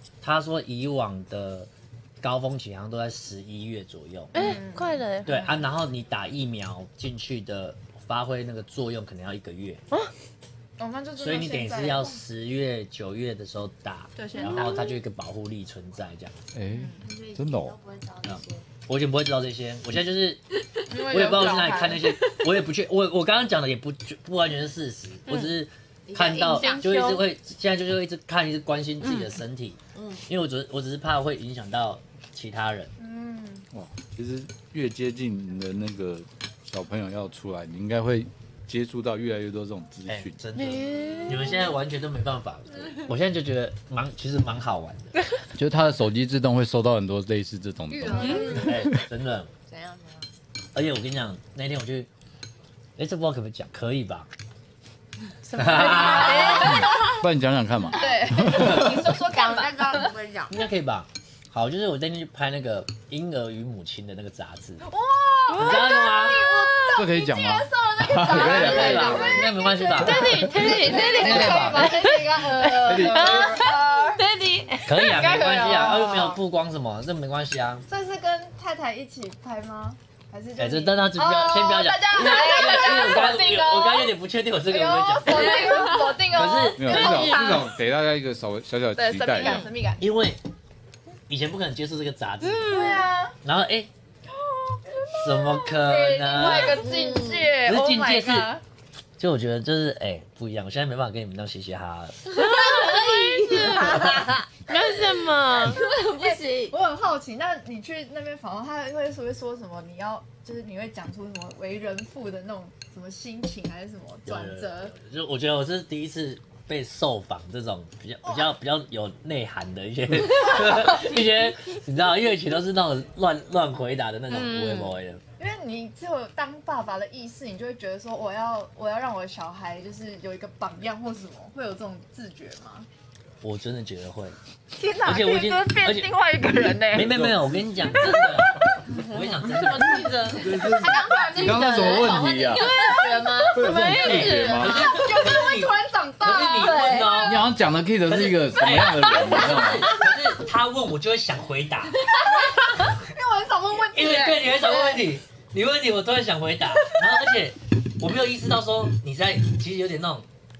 他说以往的高峰期好像都在十一月左右，哎、快了耶，对啊，然后你打疫苗进去的发挥那个作用可能要一个月，我们就真的所以你等于是现要哦十月九月的时候打，对先然打后它就有一个保护力存在这样。哎，真真的的哦哦。我以前不会知道这些，我现在就是在因为我也不嗯知道有去哪小里孩看那些，我也不确，我我刚刚讲的也不不完全是事实，我只是看到比较印象就一直会，现在就是会一直看，一直关心自己的身体，嗯，因为我只我只是怕会影响到其他人，嗯，哇，其实越接近你的那个小朋友要出来，你应该会接触到越来越多这种资哎、讯。真的，嗯你们现在完全都没办法，我现在就觉得蛮其实蛮好玩的，就是他的手机自动会收到很多类似这种育东儿西。哎、真的，怎样怎样？而且我跟你讲，那天我去，哎、这不知道可不可以讲，可以吧？什么？不然你讲讲 看嘛。对，你说说讲看那吧。个不会讲， 应该可以吧？好，就是我那天去拍那个《婴儿与母亲》的那个杂志，你哇，知道那个吗？这可以讲吗？受了那 个砸，可以啊可以吧？吧？应该没关系吧？ Daddy Daddy 可 Daddy 以吧？这个呃， Daddy，可以啊，应该没可以哦啊关系啊，又没有曝光什么，这没关系啊。这是跟太太一起拍吗？还是就哎，这是但他就不要哦先不要讲大，家因为因为因为我大刚家刚定有哦我刚刚有点不确定我这哎个有没有呦，讲，锁定锁定哦，可没有，至少是至少给大家一个稍微小小对期神待秘感这样。神秘感，因为以前不可能接触这个杂志，对啊，然后哎，怎么可另外一能？个境界，可是 Oh 境 my 界是 god 就我觉得就是哎不一样，我现在没办法跟你们那样嘻嘻哈哈了。干什么？不行，我很好奇，那你去那边访问，他会说说什么？你要就是你会讲出什么为人父的那种什么心情，还是什么转折？就我觉得我这是第一次被受访这种比较比较比较有内涵的一些 一些，你知道，因为以前都是那种乱乱回答的那种嗯不会不会的，因为你只有当爸爸的意识，你就会觉得说我要我要让我的小孩就是有一个榜样或什么，会有这种自觉吗？我真的觉得会。天哪，而且我已经这个变而且另外一个人呢、没没没有，我跟你讲真的，我跟你讲真的，记者你刚刚什么问题啊？觉吗？会有这种感觉吗？ 有的人会突然长大、可是你问你哦，好像讲的 Kid 是一个什么样的人，你知道吗？可是他问我就会想回答，因为我很少问问题、因为对你会想问问题，你问题我都会想回答，然后而且我没有意识到说你在其实有点那种。